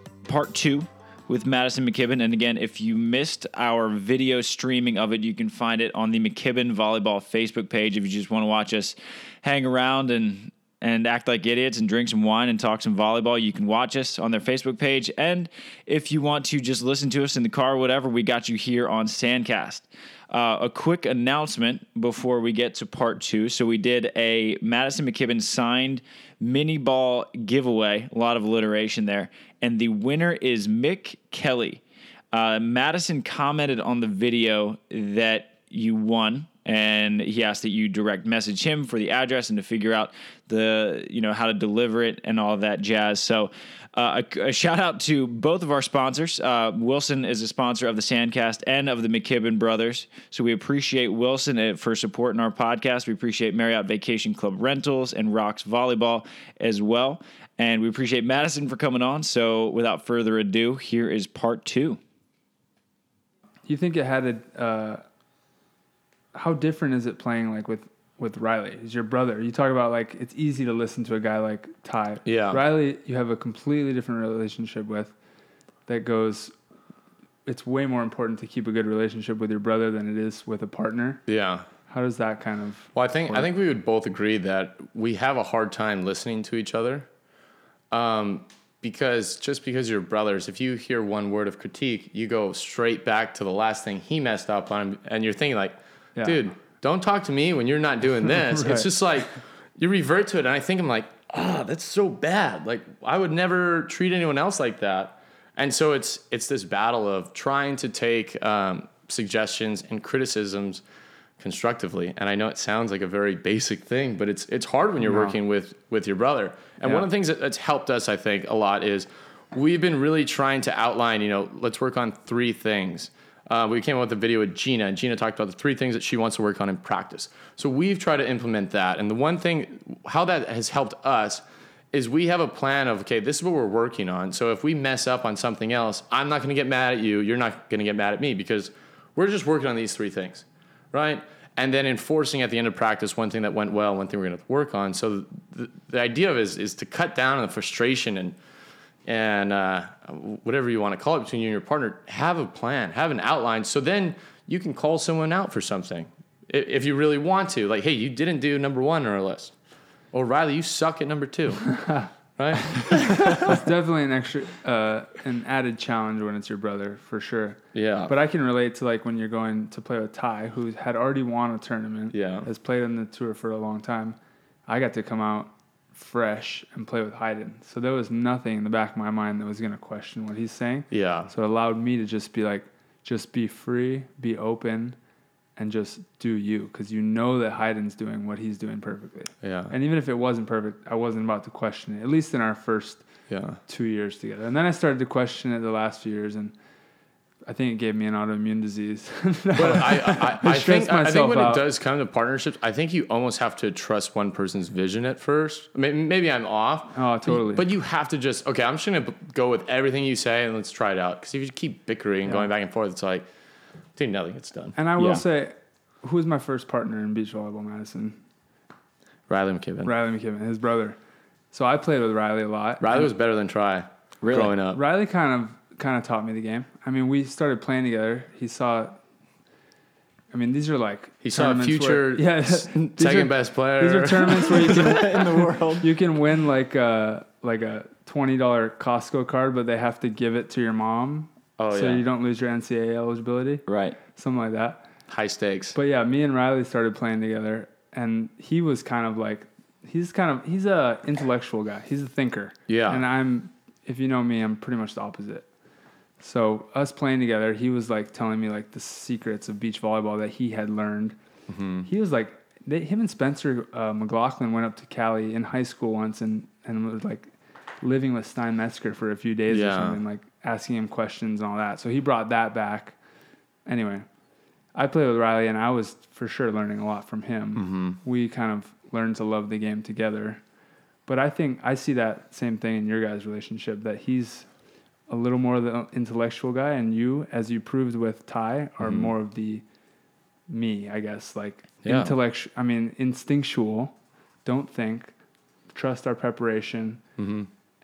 part two with Maddison McKibbin. And again, if you missed our video streaming of it, you can find it on the McKibbin Volleyball Facebook page if you just want to watch us hang around and and act like idiots and drink some wine and talk some volleyball, you can watch us on their Facebook page. And if you want to just listen to us in the car or whatever, we got you here on Sandcast. Uh, a quick announcement before we get to part two. So we did a Maddison McKibbin signed mini ball giveaway, a lot of alliteration there. And the winner is Mick Kelly. Uh, Maddison commented on the video that you won and he asked that you direct message him for the address and to figure out the you know how to deliver it and all that jazz. So. Uh, a, a, shout out to both of our sponsors. Uh, Wilson is a sponsor of the Sandcast and of the McKibbin Brothers. So we appreciate Wilson uh, for supporting our podcast. We appreciate Marriott Vacation Club Rentals and Rox Volleyball as well. And we appreciate Maddison for coming on. So without further ado, here is part two. You think it had a. Uh, how different is it playing like with with Riley? He's your brother. You talk about like it's easy to listen to a guy like Ty. Yeah. Riley, you have a completely different relationship with that goes it's way more important to keep a good relationship with your brother than it is with a partner. Yeah. How does that kind of Well, I think work? I think we would both agree that we have a hard time listening to each other. Um, because just because you're brothers, if you hear one word of critique, you go straight back to the last thing he messed up on, and you're thinking like, yeah. dude, don't talk to me when you're not doing this. right. It's just like you revert to it, and I think I'm like, ah, oh, that's so bad. Like I would never treat anyone else like that. And so it's it's this battle of trying to take um, suggestions and criticisms constructively. And I know it sounds like a very basic thing, but it's it's hard when you're no. working with with your brother. And yeah. one of the things that, that's helped us, I think, a lot is we've been really trying to outline. You know, let's work on three things. Uh, we came up with a video with Geena, and Geena talked about the three things that she wants to work on in practice. So we've tried to implement that. And the one thing, how that has helped us is we have a plan of, okay, this is what we're working on. So if we mess up on something else, I'm not going to get mad at you. You're not going to get mad at me because we're just working on these three things right? And then enforcing at the end of practice one thing that went well, one thing we're going to work on. So the, the idea of is is to cut down on the frustration and and uh, whatever you want to call it between you and your partner. Have a plan, have an outline, so then you can call someone out for something if you really want to. Like, hey, you didn't do number one on our list. Or Riley, you suck at number two. right? it's definitely an extra, uh, an added challenge when it's your brother for sure. Yeah. But I can relate to like when you're going to play with Ty, who had already won a tournament. Yeah. Has played on the tour for a long time. I got to come out fresh and play with Hyden. So there was nothing in the back of my mind that was going to question what he's saying. Yeah. So it allowed me to just be like, just be free, be open, and just do you because you know that Hyden's doing what he's doing perfectly. Yeah. And even if it wasn't perfect, I wasn't about to question it. At least in our first yeah two years together, and then I started to question it the last few years, and I think it gave me an autoimmune disease. but I, I, I, I think I think when out. it does come to partnerships, I think you almost have to trust one person's vision at first. Maybe, maybe I'm off. Oh, totally. But you have to just okay. I'm just gonna go with everything you say and let's try it out. Because if you keep bickering and yeah. going back and forth, it's like think nothing gets done. And I will yeah. say, who was my first partner in beach volleyball, Maddison? Riley McKibbin. Riley McKibbin, his brother. So I played with Riley a lot. Riley was better than Tri really? growing up. Riley kind of kind of taught me the game. I mean, we started playing together. He saw. I mean, these are like he saw a future where, yeah, second are, best player. These are tournaments where you can in the world you can win like a like a twenty dollar Costco card, but they have to give it to your mom Oh so yeah. you don't lose your NCAA eligibility. Right. Something like that. High stakes. But yeah, me and Riley started playing together, and he was kind of like, he's kind of he's a intellectual guy. He's a thinker. Yeah. And I'm, if you know me, I'm pretty much the opposite. So us playing together, he was like telling me like the secrets of beach volleyball that he had learned. Mm-hmm. He was like, they, him and Spencer uh, McLachlin went up to Cali in high school once, and and was like living with Stein Metzger for a few days yeah. or something, like asking him questions and all that. So he brought that back. Anyway, I played with Riley, and I was for sure learning a lot from him. Mm-hmm. We kind of learned to love the game together. But I think I see that same thing in your guys' relationship that he's a little more of the intellectual guy, and you, as you proved with Ty, are mm-hmm. more of the me, I guess. Like Yeah. intellectual, I mean, instinctual, don't think, trust our preparation, Mm-hmm.